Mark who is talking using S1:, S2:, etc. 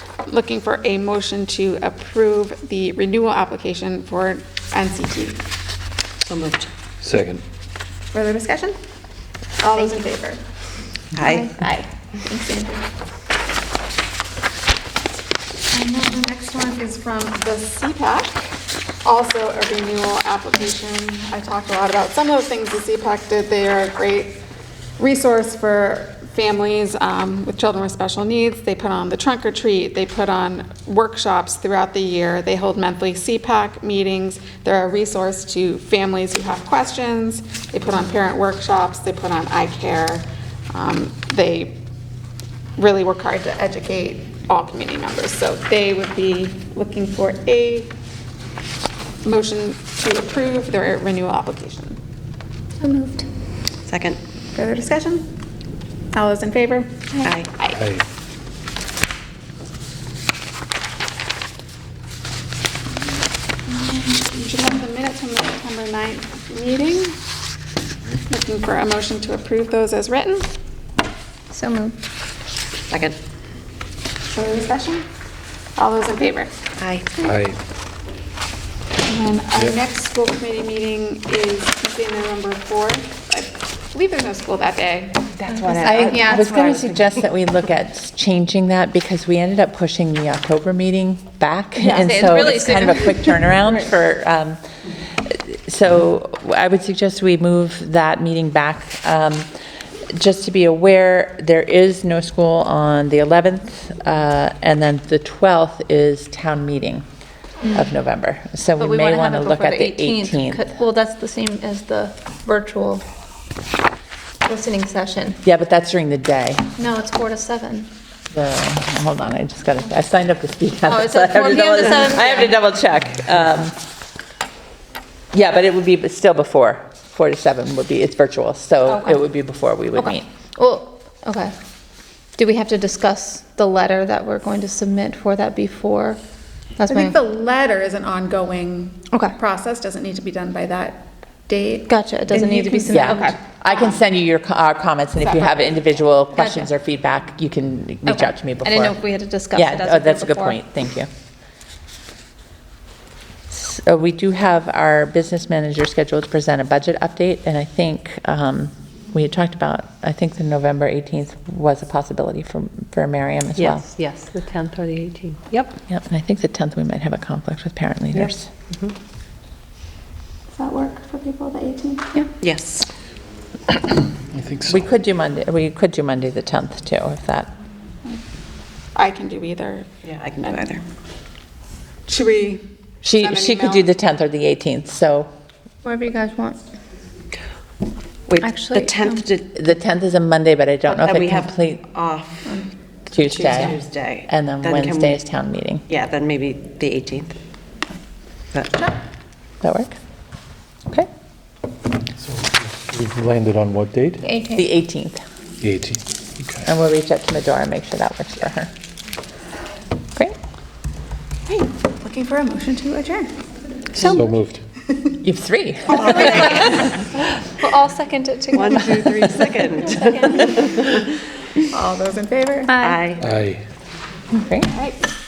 S1: Looking for a motion to approve the renewal application for NCT.
S2: So moved.
S3: Second.
S1: Further discussion? All those in favor?
S2: Aye.
S1: Aye. Thanks, Andrew. And then the next one is from the CPAC, also a renewal application. I talked a lot about some of the things the CPAC did. They are a great resource for families um, with children with special needs. They put on the trunk or treat, they put on workshops throughout the year, they hold monthly CPAC meetings. They're a resource to families who have questions. They put on parent workshops, they put on eye care. Um, They really work hard to educate all community members. So they would be looking for a motion to approve their renewal application.
S4: So moved.
S2: Second.
S1: Further discussion? All those in favor?
S2: Aye.
S1: Aye.
S3: Aye.
S1: You should have the minutes from the September 9th meeting. Looking for a motion to approve those as written.
S4: So moved.
S2: Second.
S1: Further discussion? All those in favor?
S2: Aye.
S3: Aye.
S1: And then our
S3: Yep.
S1: next school committee meeting is Tuesday, November 4th. I believe there's no school that day.
S5: That's what
S1: I-
S5: I,
S1: yeah,
S5: I was
S1: that's what I
S5: going to
S1: was thinking.
S5: suggest that we look at changing that because we ended up pushing the October meeting back.
S1: Yeah,
S5: And
S1: it's
S5: so
S1: really
S5: it's kind of a
S1: soon.
S5: quick turnaround for, um, so I would suggest we move that meeting back. Um, Just to be aware, there is no school on the 11th, uh, and then the 12th is town meeting
S1: Mm.
S5: of November. So
S4: But
S5: we may
S4: wanna
S5: want to
S4: have it
S5: look
S4: before
S5: at the 18th.
S4: Well, that's the same as the virtual listening session.
S5: Yeah, but that's during the day.
S4: No, it's four to seven.
S5: So, hold on, I just gotta, I signed up to speak on
S4: Oh,
S5: it.
S4: it's
S5: so I
S4: at
S5: have
S4: 4
S5: to
S4: p.m.
S5: double-
S4: to 7
S5: I have to double check. Um, Yeah, but it would be still before, 4 to 7 would be, it's virtual, so
S4: Okay.
S5: it would be before we would meet.
S4: Okay. Well, okay. Do we have to discuss the letter that we're going to submit for that before? That's
S1: I
S4: my,
S1: think the letter is an ongoing
S4: Okay.
S1: process, doesn't need to be done by that date.
S4: gotcha, it doesn't
S1: And you
S4: need to be
S1: can-
S4: submitted.
S5: Yeah, I can send you your, co- our comments, and if you have individual questions or feedback, you can reach
S4: Okay.
S5: out to me
S4: I
S5: before.
S4: didn't know if we had to discuss it as
S5: Yeah,
S4: a
S5: oh, that's a
S4: group
S5: good
S4: before.
S5: point, thank you. So we do have our business manager scheduled to present a budget update, and I think um, we had talked about, I think the November 18th was a possibility for, for Miriam as well.
S2: Yes, yes, the 10th or the 18th. Yep.
S5: Yep, and I think the 10th, we might have a conflict with parent leaders.
S1: Does that work for people, the 18th?
S2: Yes.
S3: I think so.
S5: We could do Monday, we could do Monday, the 10th, too, if that,
S1: I can do either.
S2: Yeah, I can do either.
S1: Should we?
S5: she,
S1: send an
S5: she could do
S1: email?
S5: the 10th or the 18th, so
S4: Whatever you guys want.
S2: Wait,
S4: Actually,
S2: the 10th did,
S5: the 10th is a Monday, but I don't know if
S2: and we
S5: it
S2: have
S5: complete
S2: off
S5: Tuesday.
S2: Tuesday.
S5: And then
S2: Then can
S5: Wednesday
S2: we-
S5: is town meeting.
S2: Yeah, then maybe the 18th. But
S5: That work? Okay,
S3: We've landed on what date?
S5: the 18th.
S3: 18. Okay.
S5: And we'll reach out to Medora and make sure that works for her. Great.
S1: Hey, looking for a motion to adjourn.
S3: So moved.
S5: You have three.
S4: Well, I'll second it together.
S2: One, two, three, second.
S1: All those in favor?
S4: Aye.
S2: Aye.
S3: Aye.
S5: Great.
S1: All right.